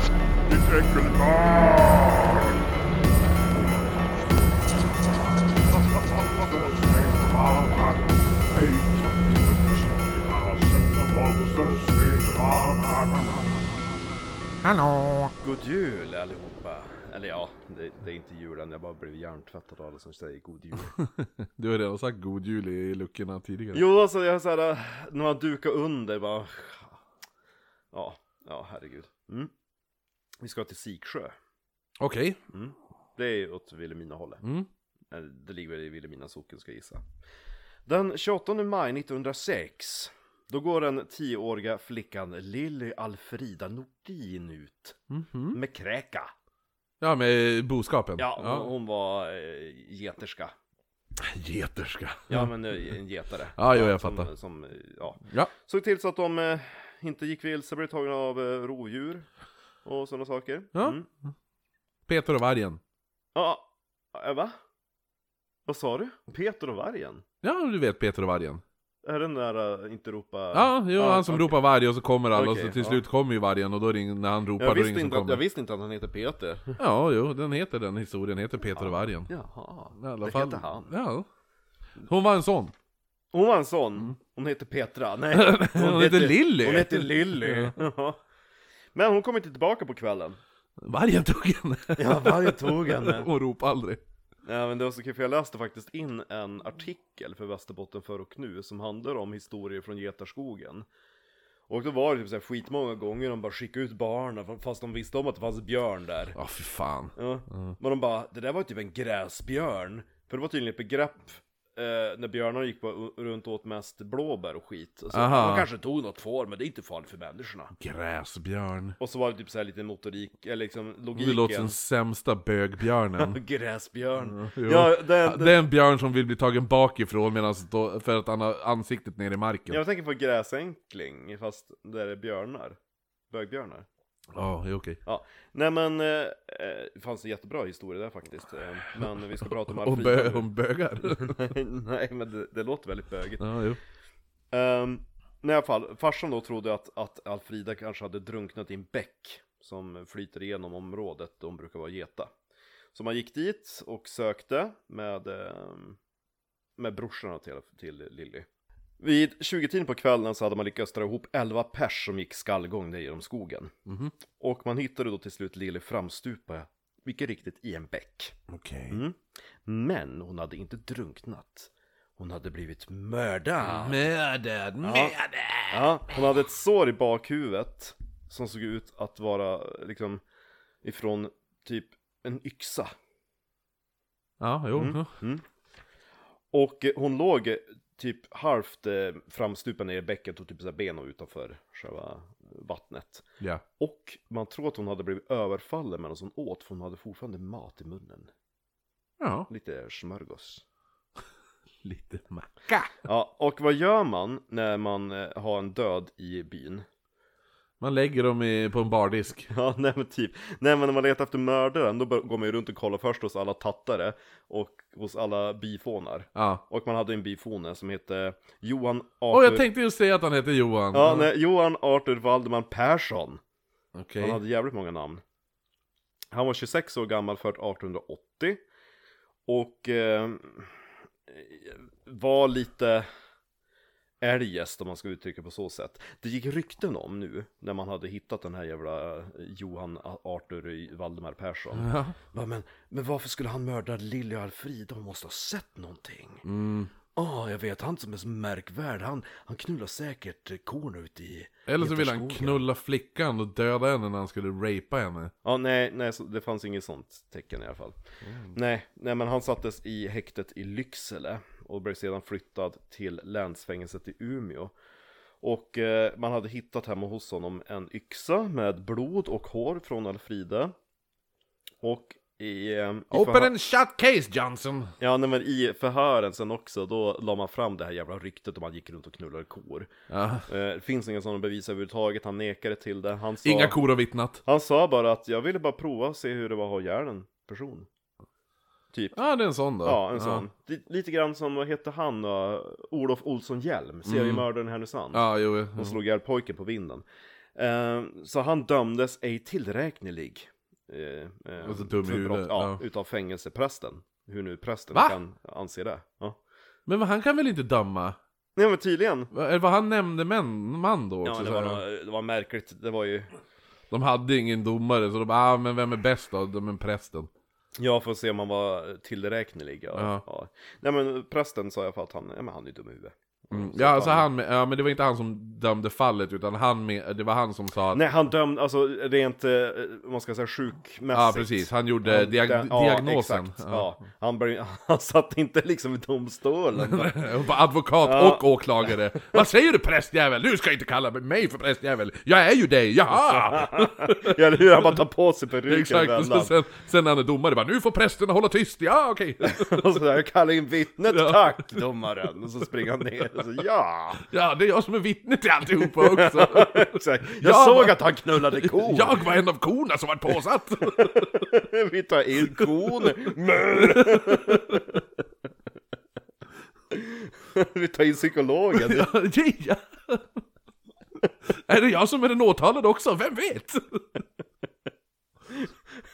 Ditt äckelbarn! Hallå! God jul allihopa! Eller ja, det, det är inte julen, jag bara blev hjärntvättad av det som säger god jul. Du har redan sagt god jul i luckorna tidigare. jo, alltså jag såhär, när man dukar under bara... Ja, ja herregud. Mm. Vi ska till Siksjö. Okej. Det är ju åt Vilhelminahållet. Mm. Eller, Det ligger väl i Vilhelmina socken ska jag gissa. Den 28 maj 1906, då går den 10-åriga flickan Lilly Alfrida Nordin ut Mhm. med kräka. Ja, med boskapen. Ja, hon- hon var eh, geterska. Geterska. Ja men eh, en getare. Ja, jo, jag som, fattar. Som, eh, ja. Ja. Såg till så att de eh, inte gick vilse, blev tagna av eh, rovdjur och sådana saker. Ja. Mm. Peter och vargen. Ja, eh, va? Vad sa du? Peter och vargen? Ja, du vet Peter och vargen. Är den där eh, inte ropa... Ja, jo, han som okej. ropar varg och så kommer alla och Okej, så till ja. slut kommer ju vargen och då ringer, när han ropar Jag då är det visste, ingen som inte att, jag kommer. visste inte att han heter Peter. Ja, jo, den heter den historien, heter Peter och vargen. Jaha, I alla det fall. heter han. Ja. Hon var en sån. Hon var en sån. Hon heter Petra. Nej, hon, Mm. Hon heter Lilly. Hon heter Lilly. Jaha. Men hon kom inte tillbaka på kvällen. Vargen tog henne. Ja, vargen tog henne. Hon ropade aldrig. Ja, Eh, men det var så kul, för jag läste faktiskt in en artikel för Västerbotten förr och nu som handlar om historier från Getarskogen. Och då var det typ så här skitmånga gånger de bara skickade ut barnen fast de visste om att det fanns björn där. Ja, Mm. fy fan. Ja. Mm. Men de bara, det där var typ en gräsbjörn. För det var tydligen ett begrepp eh, när björnarna gick bara u- runt och åt mest blåbär och skit. Och så, Aha. de kanske tog något får, men det är inte farligt för människorna. Gräsbjörn. Och så var det typ så här lite motorik, eller liksom logiken. Det låter som sämsta bögbjörnen. Gräsbjörn. Jo. Ja, den, Det är en björn som vill bli tagen bakifrån medan då, för att han har ansiktet ner i marken. Ja, Jag tänker på gräsänkling, fast där är björnar. Bögbjörnar. jo, okej. Ja. Nej men, eh, eh, det fanns en jättebra historia där faktiskt. Eh, Men vi ska prata om Om, Alfrida bö, nu. om bögar. Nej men det, det låter väldigt bögigt. ja, jo. Um, I alla fall, farsan då trodde att, att Alfrida kanske hade drunknat i en bäck som flyter igenom området där hon brukar vara geta. Så man gick dit och sökte med, ehm, med brorsorna till, till Lilly. Vid 20-tiden på kvällen så hade man lyckats dra ihop 11 pers som gick skallgång ner genom skogen. Mhm. Och man hittade då till slut Lilly framstupa, mycket riktigt, i en bäck. Okej. Mm. Men hon hade inte drunknat. Hon hade blivit mördad. Mördad, mördad! Ja, hon hade ett sår i bakhuvudet som såg ut att vara liksom ifrån typ en yxa. Ja, jo. Mm. jo. Och eh, hon låg eh, typ halvt eh, framstupa ner i bäcken, tog typ så här ben och utanför själva vattnet. Ja. Och man tror att hon hade blivit överfallen medan hon åt, för hon hade fortfarande mat i munnen. Ja, Lite smörgås. lite macka. Ja, och vad gör man när man eh, har en död i byn? Man lägger dem i, på en bardisk. Ja, nej men typ. Nej men när man letar efter mördaren då bör- går man ju runt och kollar först hos alla tattare och hos alla bifånar. Ja. Och man hade en bifåne som hette Johan Arthur... Åh, jag tänkte just säga att han heter Johan. Ja, nej, Johan Arthur Valdemar Persson. Okej. Han hade jävligt många namn. Han var 26 år gammal, född 1880. Och eh, var lite eljest om man ska uttrycka på så sätt. Det gick rykten om nu, när man hade hittat den här jävla eh, Johan Arthur Valdemar Persson. Ja. Va, Men, men varför skulle han mörda Lilly och Alfrida? Hon måste ha sett någonting. Mm. Ah, jag vet, han som är så märkvärd, han, han knullar säkert eh, korn ute i... Eller så vill han Geterskogen. knulla flickan och döda henne när han skulle rapa henne. Ja, nej, nej, så det fanns inget sånt tecken i alla fall. Nej, nej, men han sattes i häktet i Lycksele och blev sedan flyttad till länsfängelset i Umeå. Och eh, man hade hittat hemma hos honom en yxa med blod och hår från Alfrida. Och i... Eh, i Open förhör- and shut case Johnson! Ja, nej, men i förhören sen också, då la man fram det här jävla ryktet om att han gick runt och knullade kor. Ja. Eh, det finns inga sådana bevis överhuvudtaget, han nekade till det. Han sa... Inga kor har vittnat. Han sa bara att jag ville bara prova och se hur det var att ha ihjäl en person. Typ. Ja, det är en sån då. Ja, en sån. Det- Lite grann som, vad hette han då? Olof Olsson Hjelm, seriemördaren i Härnösand. Mm. Ja, jo. jo. och slog ihjäl pojken på vinden. Eh, så han dömdes ej tillräknelig. Eh, eh, Alltså dum i för brott, huvudet, ja, ja. Utav fängelseprästen. Hur nu prästen Va? kan anse det. Ja. Men vad- han kan väl inte döma? Nej men tydligen. Va- Eller var han nämndeman man då också? Ja, det, så var, här? nå- det var märkligt. Det var ju... De hade ingen domare, så de bara ah, men vem är bäst då? De är prästen. Jag får se om han var tillräknelig. Ja. Ja. Ja. Nej men prästen sa jag för att han, ja, men han är ju dum i huvudet. Mm. Så Ja, att alltså han, med- ja, men det var inte han som dömde fallet, utan han med, det var han som sa att Nej han dömde, alltså rent, eh, vad man ska säga, sjukmässigt. Ja, precis. Han gjorde Han- diag den- diagnosen. Ja, exakt. Ja. Han, började, han satt inte liksom i domstolen. Och bara advokat Ja. och åklagare. Vad säger du prästjävel? Du ska inte kalla mig för prästjävel. Jag är ju dig, jaha! Ja, eller hur? Han bara tar på sig peruken och Exakt, och vändan. så sen, sen när han är domare bara nu får prästerna hålla tyst, ja okej. Och sådär, jag kallar in vittnet, tack domaren! Och så springer han ner och så, ja! Ja, det är jag som är vittne till alltihopa också. Exakt. Jag Ja, såg va- att han knullade kon! Jag var en av korna som var påsatt. Vi tar in kon! Vi tar in psykologen! Ja, ja. Är det jag som är den åtalade också? Vem vet?